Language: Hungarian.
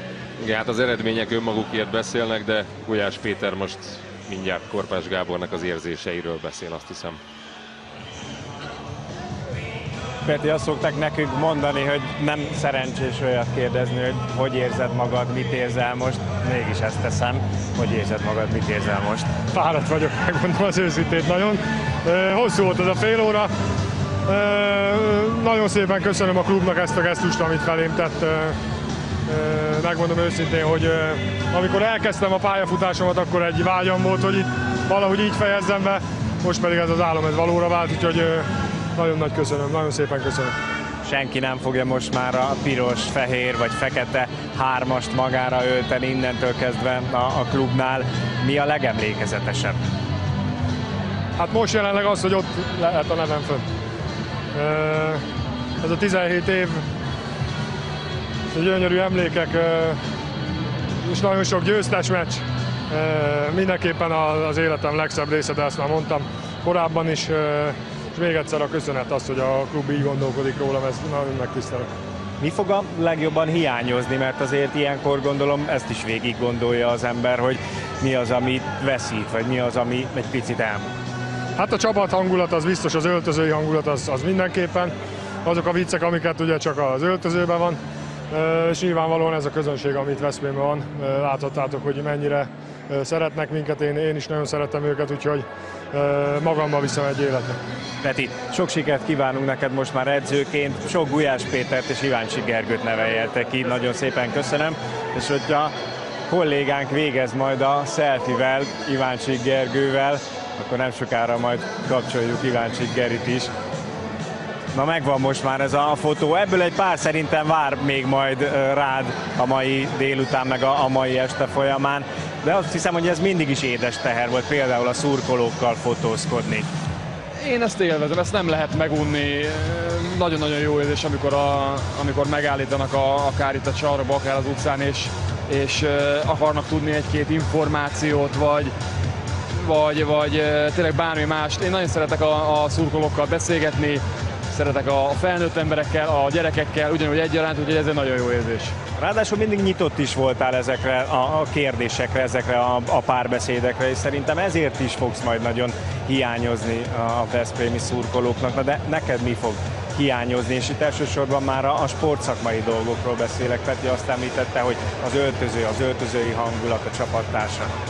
Igen, hát az eredmények önmagukért beszélnek, de Gulyás Péter most mindjárt Korpás Gábornak az érzéseiről beszél, azt hiszem. Peti, azt szokták nekünk mondani, hogy nem szerencsés olyat kérdezni, hogy hogy érzed magad, mit érzel most. Mégis ezt teszem. Hogy érzed magad, mit érzel most? Fáradt vagyok, megmondom az őszintét nagyon. Hosszú volt ez a fél óra. Nagyon szépen köszönöm a klubnak ezt a gesztust, amit felém tett. Megmondom őszintén, hogy amikor elkezdtem a pályafutásomat, akkor egy vágyam volt, hogy itt valahogy így fejezzem be. Most pedig ez az álom ez valóra vált, úgyhogy nagyon nagy köszönöm, nagyon szépen köszönöm. Senki nem fogja most már a piros, fehér vagy fekete hármast magára ölteni innentől kezdve a, a klubnál. Mi a legemlékezetesebb? Hát most jelenleg az, hogy ott lehet a nevem fönn. Ez a 17 év, gyönyörű emlékek, és nagyon sok győztes meccs. Mindenképpen az életem legszebb része, de ezt már mondtam korábban is. És még egyszer a köszönet az, hogy a klub így gondolkodik rólam, ez nagyon megtisztelő. Mi fog a legjobban hiányozni, mert azért ilyenkor gondolom ezt is végig gondolja az ember, hogy mi az, ami veszít, vagy mi az, ami egy picit elmúlt. Hát a csapat hangulat az biztos, az öltözői hangulat az, az mindenképpen. Azok a viccek, amiket ugye csak az öltözőben van, és nyilvánvalóan ez a közönség, amit Veszprémben van, láthattátok, hogy mennyire szeretnek minket, én, én is nagyon szeretem őket, úgyhogy magammal viszem egy életet. Peti, sok sikert kívánunk neked most már edzőként, sok Gulyás Pétert és Ivánsi Gergőt neveljetek ki, nagyon szépen köszönöm, és hogyha kollégánk végez majd a selfie-vel, Ivánsi Gergővel, akkor nem sokára majd kapcsoljuk Ivánsi Gerit is. Na megvan most már ez a fotó. Ebből egy pár szerintem vár még majd rád a mai délután, meg a, a mai este folyamán. De azt hiszem, hogy ez mindig is édes teher volt, például a szurkolókkal fotózkodni. Én ezt élvezem, ezt nem lehet megunni. Nagyon-nagyon jó érzés, amikor, a, amikor megállítanak a, akár itt a csarba, akár az utcán, és, és akarnak tudni egy-két információt, vagy, vagy, vagy tényleg bármi mást. Én nagyon szeretek a, a szurkolókkal beszélgetni, szeretek a felnőtt emberekkel, a gyerekekkel, ugyanúgy egyaránt, úgyhogy ez egy nagyon jó érzés. Ráadásul mindig nyitott is voltál ezekre a, a kérdésekre, ezekre a, a párbeszédekre, és szerintem ezért is fogsz majd nagyon hiányozni a Veszprémi szurkolóknak. Na de neked mi fog hiányozni, és itt elsősorban már a, a sportszakmai dolgokról beszélek. Peti azt említette, hogy az öltöző, az öltözői hangulat, a csapattársa.